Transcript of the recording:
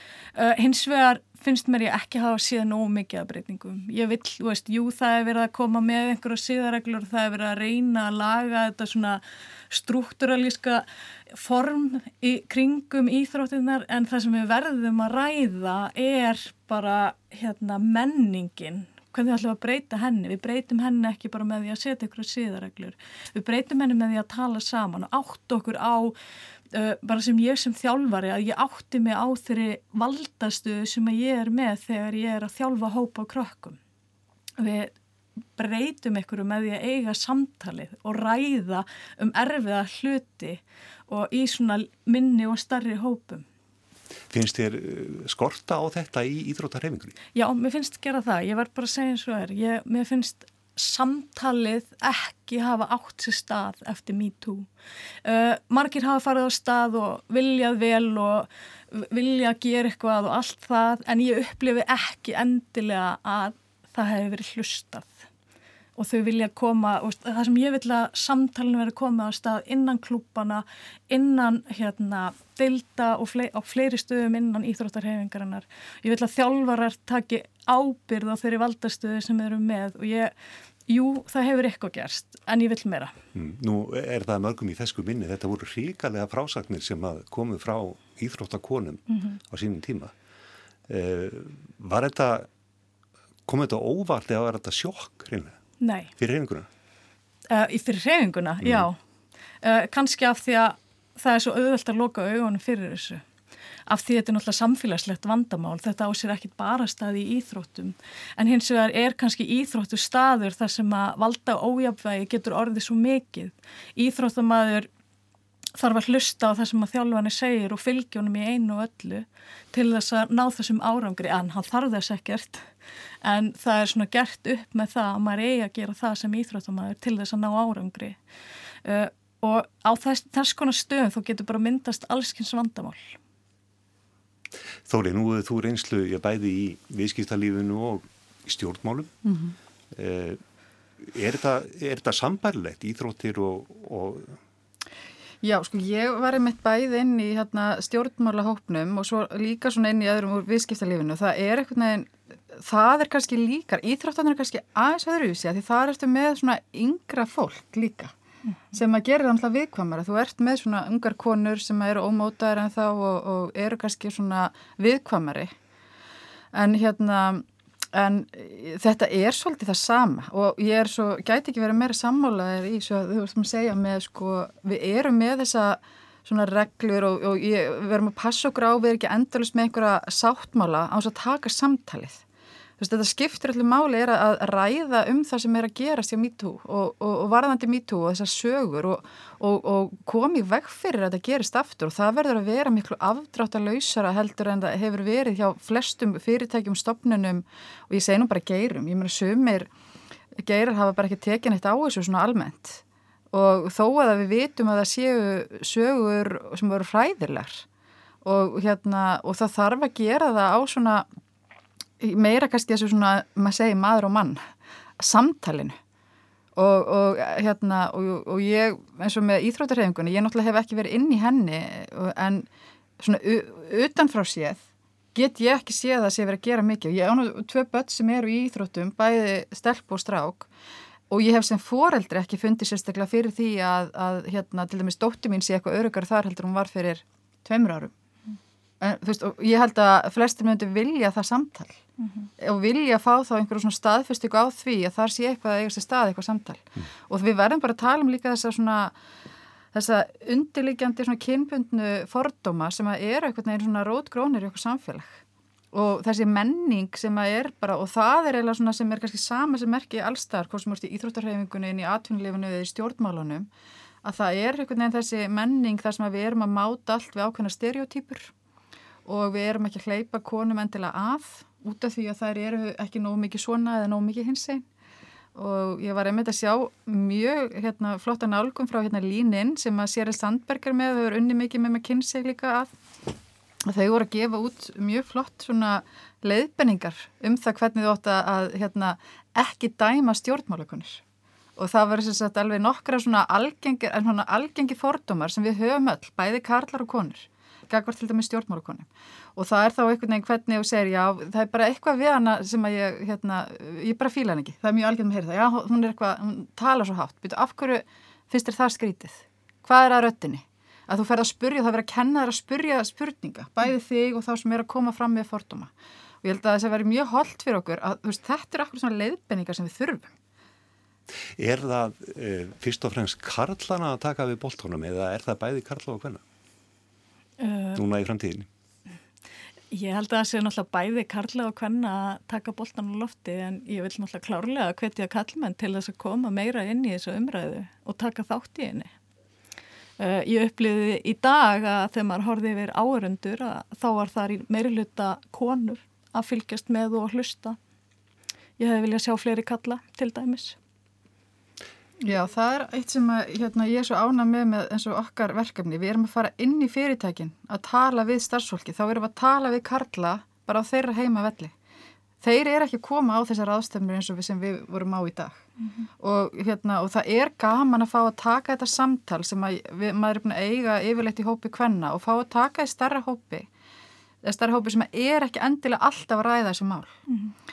Uh, hins vegar finnst mér ég ekki hafa síðan nógu mikið að breytingum. Ég vil, þú veist, jú það er verið að koma með einhverja síðareglur það er verið að reyna að laga þetta svona struktúralíska form í kringum íþróttinnar en það sem við verðum að ræða er bara hérna menningin hvernig við ætlum að breyta henni. Við breytum henni ekki bara með því að setja ykkur síðareglur. Við breytum henni með því að tala saman og átt okkur á uh, bara sem ég sem þjálfari að ég átti mig á þeirri valdastuðu sem ég er með þegar ég er að þjálfa hópa á krökkum. Við breytum ykkur með því að eiga samtalið og ræða um erfiða hluti og í svona minni og starri hópum. Finnst þér skorta á þetta í Íþróttarhefingunni? Já, mér finnst gera það. Ég var bara að segja eins og er. Ég, mér finnst samtalið ekki hafa átt sér stað eftir MeToo. Uh, margir hafa farið á stað og viljað vel og viljað gera eitthvað og allt það en ég upplifi ekki endilega að það hefur verið hlustað og þau vilja koma, og það sem ég vil að samtalinu verið komið á stað innan klúpana, innan hérna delta og fle á fleiri stöðum innan íþróttarhefingarinnar. Ég vil að þjálfarar taki ábyrð á þeirri valdastöðu sem erum með og ég, jú, það hefur eitthvað gerst, en ég vil meira. Mm, nú er það mörgum í fesku minni, þetta voru ríkalega frásagnir sem að komið frá íþróttakonum mm -hmm. á sínum tíma. Eh, var þetta, komið þetta óvart eða var þetta sjokk reyna? Nei. Fyrir reyfinguna? Uh, fyrir reyfinguna, mm. já. Uh, Kanski af því að það er svo auðvöld að loka augunum fyrir þessu. Af því þetta er náttúrulega samfélagslegt vandamál. Þetta ásýr ekki bara staði í íþróttum. En hins vegar er kannski íþróttu staður þar sem að valda ójafvægi getur orðið svo mikið. Íþróttamæður þarf að hlusta á það sem að þjálfani segir og fylgjónum í einu og öllu til þess að ná þessum árangri en hann þarf þess ekkert en það er svona gert upp með það að maður eigi að gera það sem íþróttamæður til þess að ná árangri. Uh, og á þess, þess konar stöðum þá getur bara myndast allskins vandamál. Þóri, nú er þú reynslu ég bæði í viðskiptalífinu og stjórnmálum. Mm -hmm. uh, er þetta sambærlegt íþróttir og, og Já, sko, ég var einmitt bæði inn í hérna, stjórnmálahópnum og svo líka svona inn í öðrum úr viðskiptalífinu. Það er eitthvað neginn, það er kannski líkar, íþróttanir er kannski aðeins öðruvísi að því það ertu með svona yngra fólk líka mm. sem að gera það alltaf viðkvamara. Þú ert með svona ungar konur sem eru ómótaðir en þá og, og eru kannski svona viðkvamari. En hérna en þetta er svolítið það sama og ég er svo, gæti ekki verið meira sammálaðir í svo að þú veist maður segja með sko, við erum með þessa svona reglur og, og ég, við verum að passa okkur á, við erum ekki endalust með einhverja sáttmála á þess að taka samtalið Veist, þetta skiptur allir máli er að ræða um það sem er að gerast hjá MeToo og, og, og varðandi MeToo og þessar sögur og, og komi veg fyrir að þetta gerist aftur og það verður að vera miklu afdráttalauðsara heldur en það hefur verið hjá flestum fyrirtækjum, stopnunum og ég segi nú bara geirum, ég meina sömur geirar hafa bara ekki tekin eitt á þessu svona almennt og þó að við vitum að það séu sögur sem voru fræðilegar og hérna og það þarf að gera það á svona meira kannski þessu svona, maður segi maður og mann, samtalinu. Og, og hérna og, og ég eins og með íþrótarhefingunni, ég náttúrulega hef ekki verið inn í henni en svona utanfrá séð get ég ekki séð að sé verið að gera mikið. Ég ánum tvei börn sem eru í íþróttum bæði stelp og strák og ég hef sem foreldri ekki fundið sérstaklega fyrir því að, að hérna til dæmis dótti mín sé eitthvað örugar þar heldur hún var fyrir tveimur árum. En þú veist, ég held að flestir myndu vilja það samtal mm -hmm. og vilja fá þá einhverjum svona staðfestíku á því að þar sé eitthvað að eiga sér stað eitthvað samtal mm. og við verðum bara að tala um líka þessa svona þessa undirliggjandi svona kynbundnu fordóma sem að eru eitthvað neginn svona rótgrónir í okkur samfélag og þessi menning sem að er bara og það er eiginlega svona sem er kannski sama sem merki allstar, hvort sem vorst í íþróttarhefingunni inn í atvinnulefinu eða í stjórnmálunum að það er eitthvað neginn þessi menning þar sem við erum að máta allt við ákveðna stereotýpur og við erum ekki að hleypa konum endilega af út af því að þær eru ekki nógu mikið svona eða nógu mikið hins einn og ég var einmitt að sjá mjög hérna, flotta nálgum frá hérna Línin sem að Séril Sandberg er með og er unni mikið með með kynnseg líka að. Þau voru að gefa út mjög flott leiðbenningar um það hvernig þú ótt að hérna, ekki dæma stjórnmálakonir og það sagt alveg nokkra algengi, algengi fordómar sem við höfum öll, bæði karlar og konur gagvar til dæmis stjórnmálakonum. Og það er þá einhvern veginn hvernig þú segir já, það er bara eitthvað við hana sem að ég hérna, ég bara fíla hann ekki, það er mjög algjörn með að heyra það, já, hún er eitthvað, hún tala svo hátt. Býtu, af hverju finnst þér það skrítið? Hvað er að röttinni, að þú fer að spurja það verður að kenna þér að spurja spurninga bæði þig og þá sem er að koma fram með fordóma. Og ég held að okkur að þetta er það e, fyrst og fremst karlana að taka við bóltónum eða er það bæði karla og hvenna? Uh, Núna í framtíðinni? Ég held að það sé náttúrulega bæði karla og hvenna að taka bóltan á lofti en ég vil náttúrulega klárlega að hvetja kallmenn til þess að koma meira inn í þessu umræðu og taka þátt í henni. Uh, ég uppliði í dag að þegar maður horfið yfir áörundur að þá var þar í meiri hluta konur að fylgjast með og hlusta. Ég hef viljað sjá fleiri kalla til dæmis. Já, það er eitt sem að, hérna, ég er svo ánað með, með eins og okkar verkefni. Við erum að fara inn í fyrirtækin að tala við starfsfólki. Þá erum við að tala við Karla bara á þeirra heima velli. Þeir eru ekki að koma á þessar aðstæmur eins og við sem við vorum á í dag. Mm -hmm. og, hérna, og það er gaman að fá að taka þetta samtal sem að við, maður er búin að eiga yfirleitt í hópi kvenna og fá að taka í starra hópi, starra hópi sem er ekki endilega alltaf að ræða þessi mál. Mm -hmm.